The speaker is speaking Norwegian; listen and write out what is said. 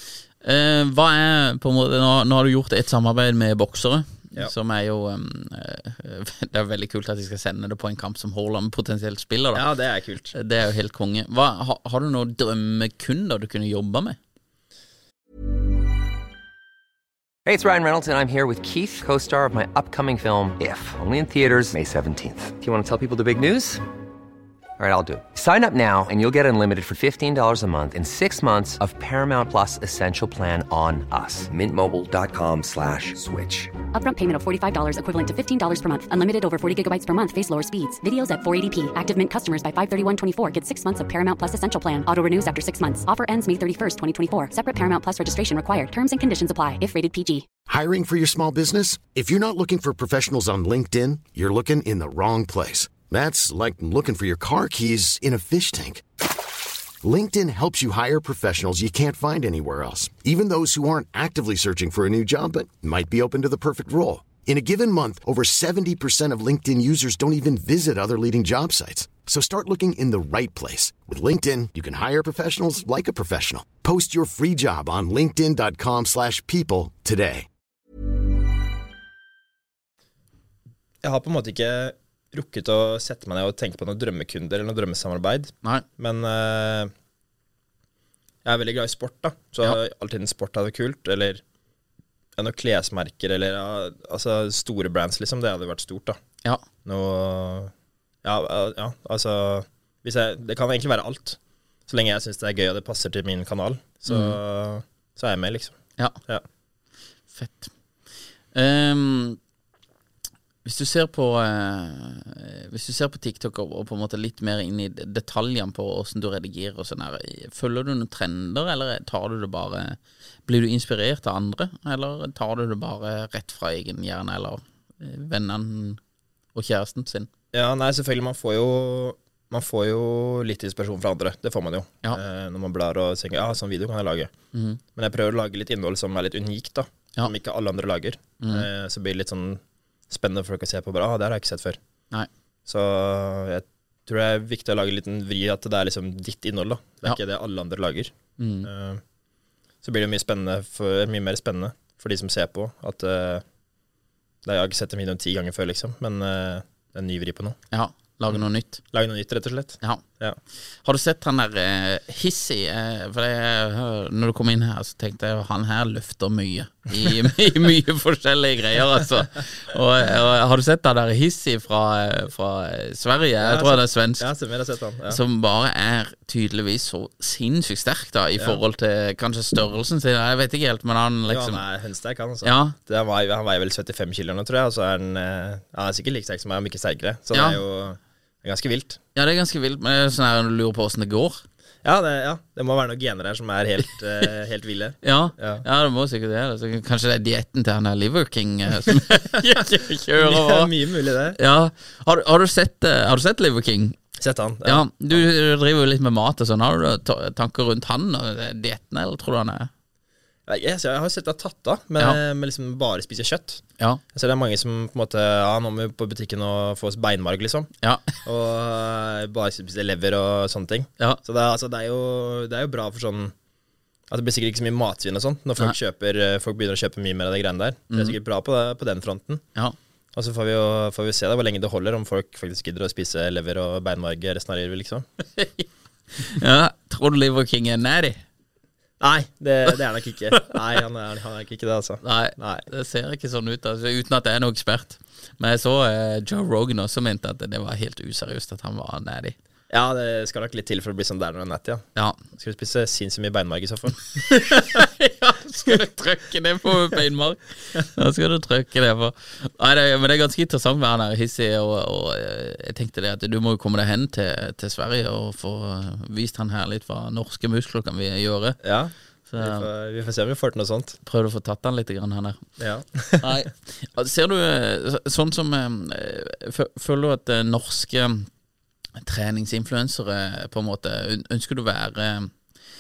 Eh, hva er på en måte, nå, nå har du gjort et samarbeid med boksere, Ja. som er jo em, eh, Det er veldig kult at de skal sende det på en kamp som Haaland potensielt spiller. da Ja, det er kult. Det er jo helt konge. Hva, har, har du noen drømmekunder du kunne jobba med? Hey, it's Ryan Reynolds, and I'm here with Keith, co star of my upcoming film, If, only in theaters, May 17th. Do you want to tell people the big news? All right, I'll do it. Sign up now and you'll get unlimited for $15 a month in six months of Paramount Plus Essential Plan on us. Mintmobile.com slash switch. Upfront payment of $45 equivalent to $15 per month. Unlimited over 40 gigabytes per month. Face lower speeds. Videos at 480p. Active Mint customers by 531.24 get six months of Paramount Plus Essential Plan. Auto renews after six months. Offer ends May 31st, 2024. Separate Paramount Plus registration required. Terms and conditions apply if rated PG. Hiring for your small business? If you're not looking for professionals on LinkedIn, you're looking in the wrong place. That's like looking for your car keys in a fish tank. LinkedIn helps you hire professionals you can't find anywhere else, even those who aren't actively searching for a new job but might be open to the perfect role. In a given month, over 70% of LinkedIn users don't even visit other leading job sites. So start looking in the right place. With LinkedIn, you can hire professionals like a professional. Post your free job on linkedin.com/people slash people today. Jeg har på en måte ikke rukket å sette meg ned og tenke på noen drømmekunder eller noe drømmesamarbeid. Nei. Men eh, jeg er veldig glad i sport, da. Så alltid en sport hadde vært kult. Eller ja, noen klesmerker, eller ja, altså store brands, liksom. Det hadde vært stort, da. Ja. Noe Ja, eh, ja altså hvis jeg, Det kan egentlig være alt. Så lenge jeg syns det er gøy og det passer til min kanal, så, så er jeg med, liksom. ja. Ja. Fett. Ehm, hvis du ser på eh, Hvis du ser på TikTok og, og på en måte litt mer inn i de- detaljene på åssen du redigerer og sånn her, følger du noen trender, eller tar du det bare Blir du inspirert av andre, eller tar du det bare rett fra egen hjerne, eller eh, vennene og kjæresten sin? Ja, nei, selvfølgelig. Man får jo, man får jo litt inspirasjon fra andre. Det får man jo. Ja. Mhm. Eh, når man blar og tenker ja, sånn video kan jeg lage. Men jeg prøver å lage litt innhold som er litt unikt, da. Ja. Mhm. Som ikke alle andre lager. Eh, så blir det litt sånn spennende for folk å se på. Bare, ah, det her har jeg ikke sett før. Nei. Så jeg tror det er viktig å lage en liten vri at det er liksom ditt innhold, da. Det er Ja. Mhm. ikke det alle andre lager. Eh, så blir det mye, spennende for, mye mer spennende for de som ser på. At eh, det- Jeg har ikke sett en video ti ganger før, liksom, men eh, det er en ny vri på noe. Ja. Lage noe nytt. Lage noe nytt, rett og slett. Ja. Ja. Har du sett han der eh, hissig? eh, for det, eh, når du kom inn her, så tenkte jeg han her løfter mye. I, i mye forskjellige greier, altså. Og, og har du sett han der hissig fra, eh, fra Sverige? Jeg tror det er svensk. Ja, stemmer, jeg har sett han. Ja. Som bare er tydeligvis så sinnssykt sterk, da, i forhold til eh, kanskje størrelsen sin. Jeg vet ikke helt, men han liksom Jo, han er hønsterk, han. Altså. Ja. Det, han, veier, han veier vel 75 kilo nå, tror jeg. Og så er han, eh, han er sikkert like sterk som meg, om ikke sterkere. Så Ja. det er jo ganske vilt. Ja, det er ganske vilt, men det er sånn her du lurer på åssen det går. Ja det, ja, det må være noen gener her som er helt, eh, helt ville. Ja, ja. Ja. det må sikkert det. Så kanskje det er dietten til han der Liver King eh, som Det er kjører over. mye mulig, det. Ja, har, du- har, du sett, eh, har du sett Liver King? Sett han. Ja, Du driver jo litt med mat og sånn. Har du ta- tanker rundt han og eh, dietten, eller tror du han er Jeg, jeg, jeg har sett det tatt av, men, Ja. men liksom bare spiser kjøtt. Ja. Jeg ser det er mange som på en måte Ja, nå må vi på butikken og få oss beinmarg, liksom. Ja. Og eh, bare spiser lever og sånne ting. Ja. Så det er, altså, det er, jo, det er jo bra for sånn At det blir sikkert ikke så mye matsvinn og sånn når folk, kjøper, eh, folk begynner å kjøpe mye mer av de greiene der. Det er sikkert bra på, det, på den fronten. ja. Og så får vi jo får vi se da, hvor lenge det holder, om folk faktisk gidder å spise lever og beinmarg resten av livet, liksom. ja. Tror du Liver King er natty? Nei, det, det er han nok ikke. Nei, han er, han er nok ikke det, altså. Nei, Nei. det ser ikke sånn ut, altså, uten at jeg er noen ekspert. Men jeg så eh, Joe Rogan også mente at det var helt useriøst at han var natty. Ja, det skal nok litt til for å bli sånn der når det er nett, ja. Ja. Skal du spise sinnssykt mye beinmarg i så fall? ja, skal du trykke det på beinmark? Da skal du trykke det på. Nei, det, men det er ganske interessant med han her hissig, og, og eh, jeg tenkte det at du må jo komme deg hen til, til Sverige og få eh, vist han her litt hva norske muskler kan vi gjøre. Ja. Vi Så jeg får, vi får se om vi får til noe sånt. prøvde å få tatt han litt, grann, han her. Ja. Nei. Altså, Ser du eh, så- sånn som eh, fø- Føler du at eh, norske treningsinfluensere eh, på en måte øn- Ønsker du å være